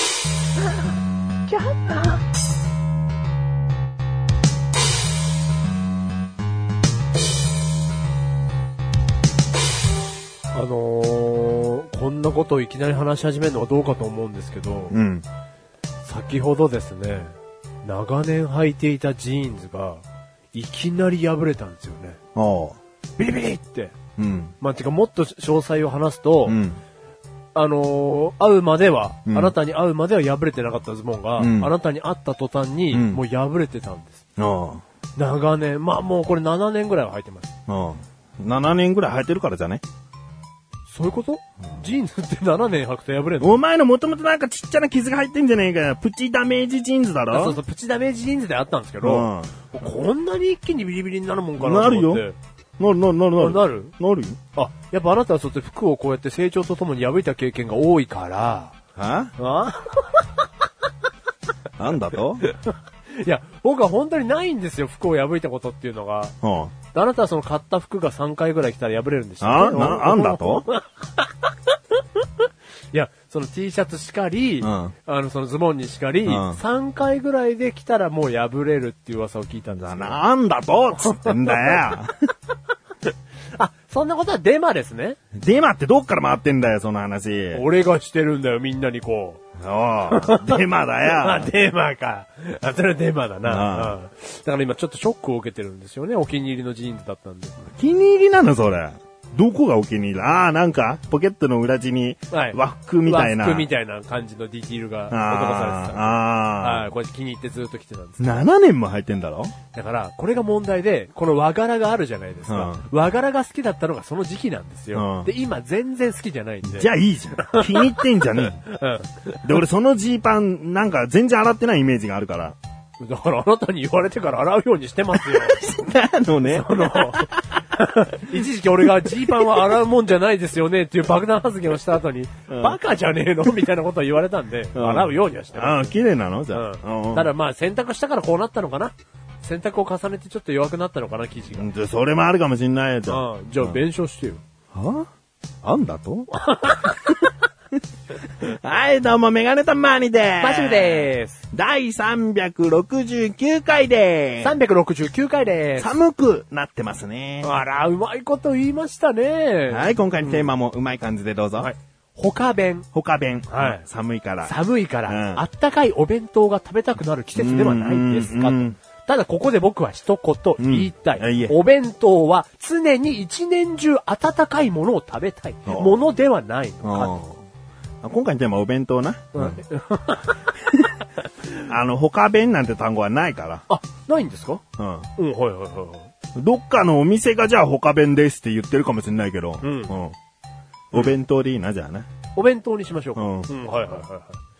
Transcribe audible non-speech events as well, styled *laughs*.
あのー、こんなことをいきなり話し始めるのはどうかと思うんですけど、うん。先ほどですね、長年履いていたジーンズが、いきなり破れたんですよね。おう。ビリビリって。うん。まあ、てかもっと詳細を話すと、うん。あのー会うまでは、うんあなたに会うまでは破れてなかったズボンが、うんあなたに会った途端に、うんもう破れてたんです。おう。長年、まあもうこれ7年ぐらいは履いてます。おう。7年ぐらい履いてるからじゃねそういうこと、ジーンズって7年履くと破れるのお前のもともとなんかちっちゃな傷が入ってんじゃねえかよ。プチダメージジーンズだろそうそう、プチダメージジーンズであったんですけうど、こんなに一気にビリビリになるもんかななとるよ思って。。なるなるなるなる。なるなるよ。あ、やっぱあなたはそうやって服をこうやって成長とともに破いた経験が多いから、はあなんだ *laughs* といや、僕は本当にないんですよ、服を破いたことっていうのが。うん。あなたはその買った服が3回ぐらい着たら破れるんでしたあな、あんだといや、その T シャツしかり、うんあの、そのズボンにしかり、ん3回ぐらいで着たらもう破れるっていう噂を聞いたんですあよな、あんだとつってんだよ。あ、そんなことはデマですね。デマってどっから回ってんだよ、その話。おう。俺がしてるんだよ、みんなにこう。デマだあ、よ。デマか。あ、それはデマだな。ううんだから今ちょっとショックを受けてるんですよね、お気に入りのジーンズだったんで。お気に入りなの、それ。どこがお気に入りああ、なんか、ポケットの裏地に、和服みたいな。和服みたいな感じのディティールが施されてた。あーあはい、これ気に入ってずっと着てたんです。ー。7年も履いてんだろだから、これが問題で、この和柄があるじゃないですか。和柄が好きだったのがその時期なんですよ。うんで、今全然好きじゃないんで。じゃあいいじゃん。気に入ってんじゃね *laughs* え。で、俺そのジーパン、なんか全然洗ってないイメージがあ *laughs* るから。だからあなたに言われてから洗うようにしてますよ。なのね。あの、 *laughs* 一時期俺がジーパンは洗うもんじゃないですよねっていう爆弾発言をした後に、うんバカじゃねえのみたいなことを言われたんで、うん洗うようにはしてます。ああ、綺麗なのじゃあ。ううんん。ただまあ洗濯したからこうなったのかな洗濯を重ねてちょっと弱くなったのかな生地が。じゃあそれもあるかもしんないよ、じゃあ。うん。じゃあ弁償してよ。はあん *laughs* だとはい、どうも、メガネたまーにでーす。マシュルでーす。第369回でーす。 369回です。寒くなってますね。あら、うまいこと言いましたね。はい、今回のテーマもうまい感じでどうぞ。はい。他弁。他弁。はい寒いから。寒いから、うんあったかいお弁当が食べたくなる季節ではないですかうんうんうん。ただここで僕は一言言いたい。うんあいいえお弁当は常に一年中温かいものを食べたいおものではないのか。うん今回のテーマはお弁当な。うんあの、他弁なんて単語はないか。あ、ないんですからうん、はいはいはいはい。うん。どっかのお店がじゃあ他弁ですって言ってるかもしれないけど。うんお弁当でいいな、じゃあね。お弁当にしましょうか。うんうん、はいはいはいはい。